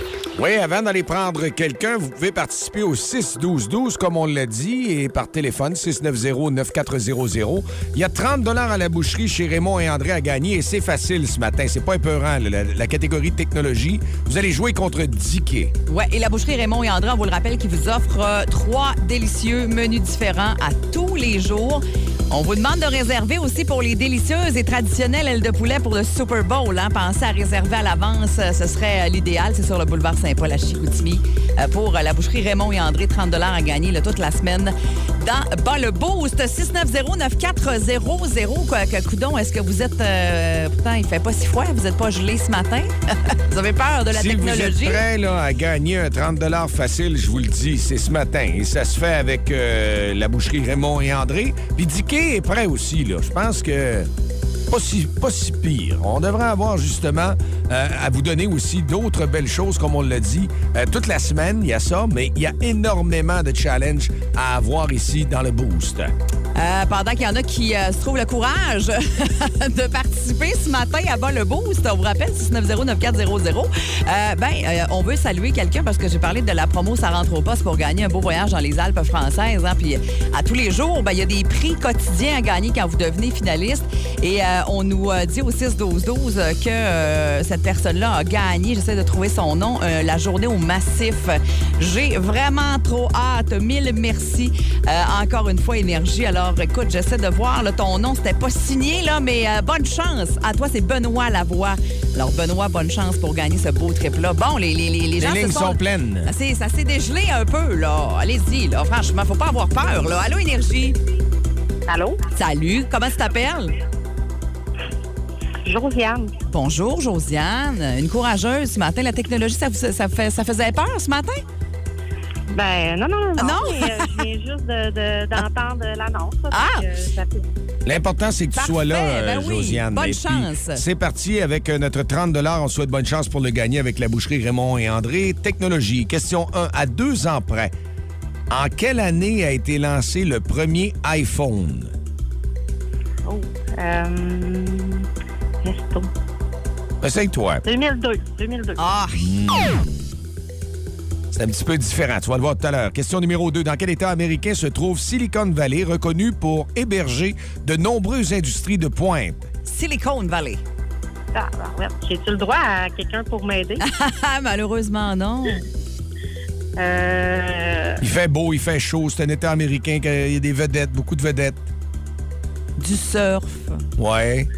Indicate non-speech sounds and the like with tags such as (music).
Oui, avant d'aller prendre quelqu'un, vous pouvez participer au 6-12-12, comme on l'a dit, et par téléphone, 690-9400. Il y a 30 à la boucherie chez Raymond et André à gagner, et c'est facile ce matin. C'est pas épeurant, là, la, la catégorie technologie. Vous allez jouer contre Dickey. Ouais, et la boucherie Raymond et André, on vous le rappelle, qui vous offre euh, trois délicieux menus différents à tous les jours. On vous demande de réserver aussi pour les délicieuses et traditionnelles ailes de poulet pour le Super Bowl. Hein. Pensez à réserver à l'avance, euh, ce serait euh, l'idéal. C'est sur le boulevard Saint-Paul à Chicoutimi euh, pour euh, la boucherie Raymond et André. 30 à gagner là, toute la semaine dans Bas le Boost. 690-9400. Quoi que, Coudon, est-ce que vous êtes... euh, pourtant, il fait pas si froid. Vous n'êtes pas gelé ce matin. (laughs) vous avez peur de la si vous technologie. êtes prêt là, à gagner un 30 facile, je vous le dis, c'est ce matin. Et ça se fait avec euh, la boucherie Raymond et André. Puis Dicky est prêt aussi. là. Je pense que pas si, pas si pire. On devrait avoir justement euh, à vous donner aussi d'autres belles choses, comme on l'a dit. Euh, toute la semaine, il y a ça, mais il y a énormément de challenges à avoir ici dans le Boost. Euh, pendant qu'il y en a qui euh, se trouvent le courage (laughs) de participer ce matin à Bas le Boost, on vous rappelle 690-9400. Euh, ben, euh, on veut saluer quelqu'un parce que j'ai parlé de la promo Ça rentre au poste pour gagner un beau voyage dans les Alpes françaises. hein. Puis euh, à tous les jours, ben, il y a des prix quotidiens à gagner quand vous devenez finaliste. Et euh, on nous euh, dit au 6-12-12 euh, que euh, cette personne-là a gagné, j'essaie de trouver son nom, euh, la journée au massif. J'ai vraiment trop hâte. Mille merci. Euh, encore une fois, énergie. Alors, écoute, j'essaie de voir. là, ton nom, c'était pas signé, là, mais euh, bonne chance. À toi, c'est Benoît Lavoie. Alors, Benoît, bonne chance pour gagner ce beau trip-là. Bon, les, les, les, les Les gens se lignes sont pleines. Ça s'est- Ça s'est dégelé un peu, là. Allez-y, là. Franchement, faut pas avoir peur, là. Allô, énergie. Allô? Salut. Comment tu t'appelles? Josiane. Bonjour, Josiane. Une courageuse ce matin. La technologie, ça, vous- ça, fait, ça faisait peur ce matin? Ben, non, non, non. Non? mais, euh, je viens juste de- de- d'entendre l'annonce. Ah! L'important, c'est que tu sois là, euh, ben oui. Josiane. Bonne Et puis, chance. C'est parti avec euh, notre 30 On souhaite bonne chance pour le gagner avec la boucherie Raymond et André. Technologie, question 1 à 2 ans près. En quelle année a été lancé le premier iPhone? Oh, euh, resto. Ben, Essaye-toi. 2002. 2002. Ah! C'est un petit peu différent. Tu vas le voir tout à l'heure. Question numéro 2. Dans quel État américain se trouve Silicon Valley, reconnu pour héberger de nombreuses industries de pointe? Silicon Valley. Ah, ben, ouais. J'ai-tu le droit à quelqu'un pour m'aider? (laughs) Malheureusement, non. Euh, Il fait beau, il fait chaud. C'est un État américain. qui a- Il y a des vedettes, beaucoup de vedettes. Du surf. Ouais.